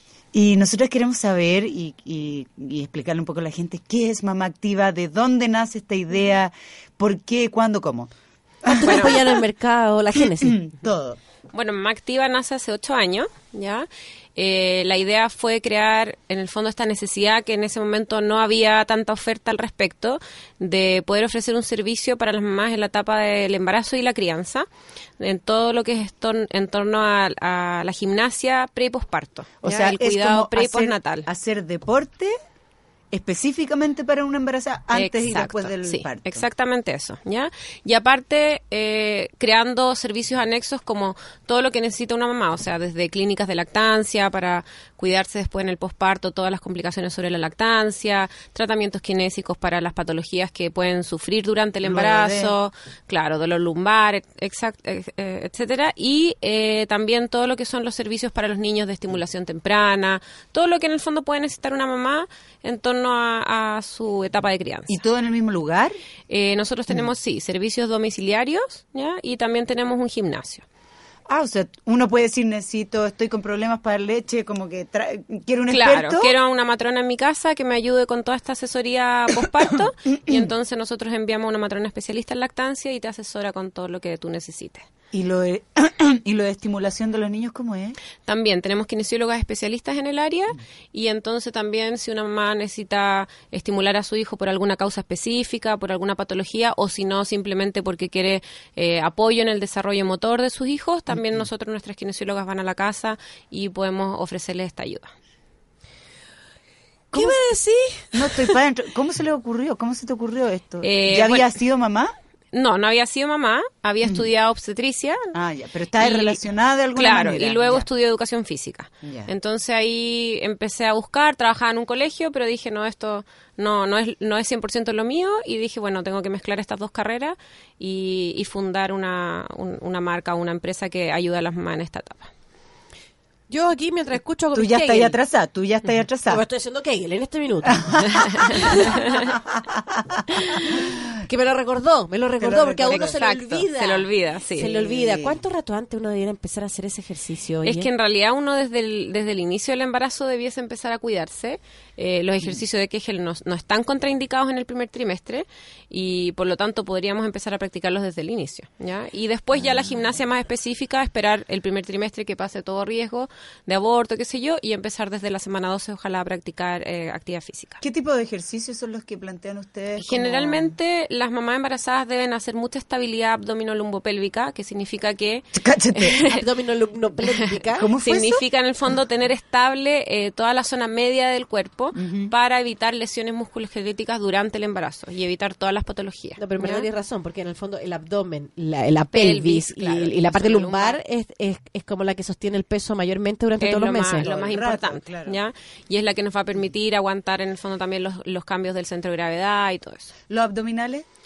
y nosotros queremos saber y, y- y explicarle un poco a la gente qué es Mamá Activa, de dónde nace esta idea, por qué, cuándo, cómo. ¿Cuánto tiempo ya en el mercado? Mm, La génesis. Todo. Bueno, Mamá Activa nace hace ocho años, ¿ya? Eh, la idea fue crear, en el fondo, esta necesidad que en ese momento no había tanta oferta al respecto, de poder ofrecer un servicio para las mamás en la etapa del embarazo y la crianza, en todo lo que es esto, en torno a, a la gimnasia pre y posparto, O ¿ya? sea, el es cuidado como pre y hacer- postnatal. Hacer deporte específicamente para una embarazada antes y Exacto, después del sí, parto. Exactamente eso, ¿ya? Y aparte, eh, creando servicios anexos como todo lo que necesita una mamá, o sea, desde clínicas de lactancia para cuidarse después en el posparto, todas las complicaciones sobre la lactancia, tratamientos kinésicos para las patologías que pueden sufrir durante el Luego embarazo, claro, dolor lumbar, et- exact- eh, eh, etcétera, y eh, también todo lo que son los servicios para los niños de estimulación temprana, todo lo que en el fondo puede necesitar una mamá en torno a, a su etapa de crianza. ¿Y todo en el mismo lugar? Eh, nosotros tenemos, sí, servicios domiciliarios ¿ya? y también tenemos un gimnasio. Ah, o sea, uno puede decir, necesito, estoy con problemas para leche, como que tra- quiero un Claro, experto. quiero a una matrona en mi casa que me ayude con toda esta asesoría posparto y entonces nosotros enviamos a una matrona especialista en lactancia y te asesora con todo lo que tú necesites. ¿Y lo, de, ¿Y lo de estimulación de los niños cómo es? También tenemos kinesiólogas especialistas en el área y entonces también si una mamá necesita estimular a su hijo por alguna causa específica, por alguna patología o si no simplemente porque quiere eh, apoyo en el desarrollo motor de sus hijos, también nosotros nuestras kinesiólogas van a la casa y podemos ofrecerles esta ayuda. ¿Qué me decís? No, estoy para adentro. ¿Cómo se le ocurrió? ¿Cómo se te ocurrió esto? Eh, ¿Ya había bueno. sido mamá? No, no había sido mamá, había estudiado obstetricia. Ah, ya, pero está Y- relacionada de alguna claro, manera. y luego ya. estudié educación física. Ya. Entonces ahí empecé a buscar, trabajaba en un colegio, pero dije, no, esto no, no, es, no es 100% lo mío. Y dije, bueno, tengo que mezclar estas dos carreras y, y fundar una, un- una marca, una empresa que ayude a las mamás en esta etapa. Yo aquí mientras escucho a Tú ya estás ahí Kegel. atrasada, tú ya estás ahí Como atrasada. estoy haciendo Kegel en este minuto. que me lo recordó, me lo recordó, lo porque a uno recordó. se le Exacto, olvida. se le olvida, sí. Se le olvida. Sí. ¿Cuánto rato antes uno debiera empezar a hacer ese ejercicio? oye? Es que en realidad uno desde el, desde el inicio del embarazo debiese empezar a cuidarse. Eh, los ejercicios de Kegel no, no están contraindicados en el primer trimestre y por lo tanto podríamos empezar a practicarlos desde el inicio. ¿ya? Y después ya la gimnasia más específica, esperar el primer trimestre que pase todo riesgo de aborto, qué sé yo, y empezar desde la semana 12 ojalá a practicar eh, actividad física. ¿Qué tipo de ejercicios son los que plantean ustedes? como- Generalmente las mamás embarazadas deben hacer mucha estabilidad abdominolumbopélvica, que significa que Cáchate. Abdominal lumnopélvica. ¿Cómo fue eso? significa en el fondo tener estable eh, toda la zona media del cuerpo para evitar lesiones musculoesqueléticas durante el embarazo y evitar todas las patologías. No, pero en ¿ya? verdad tienes razón, porque en el fondo el abdomen, la, la pelvis, Pelvis, y- claro, y, la parte el lumbar lumbar. es, es, es como la que sostiene el peso mayormente durante es todos lo los meses. más, lo Todo más el rato, importante, claro. ¿ya? Y es la que nos va a permitir aguantar en el fondo también los, los cambios del centro de gravedad y todo eso. ¿Los abdominales?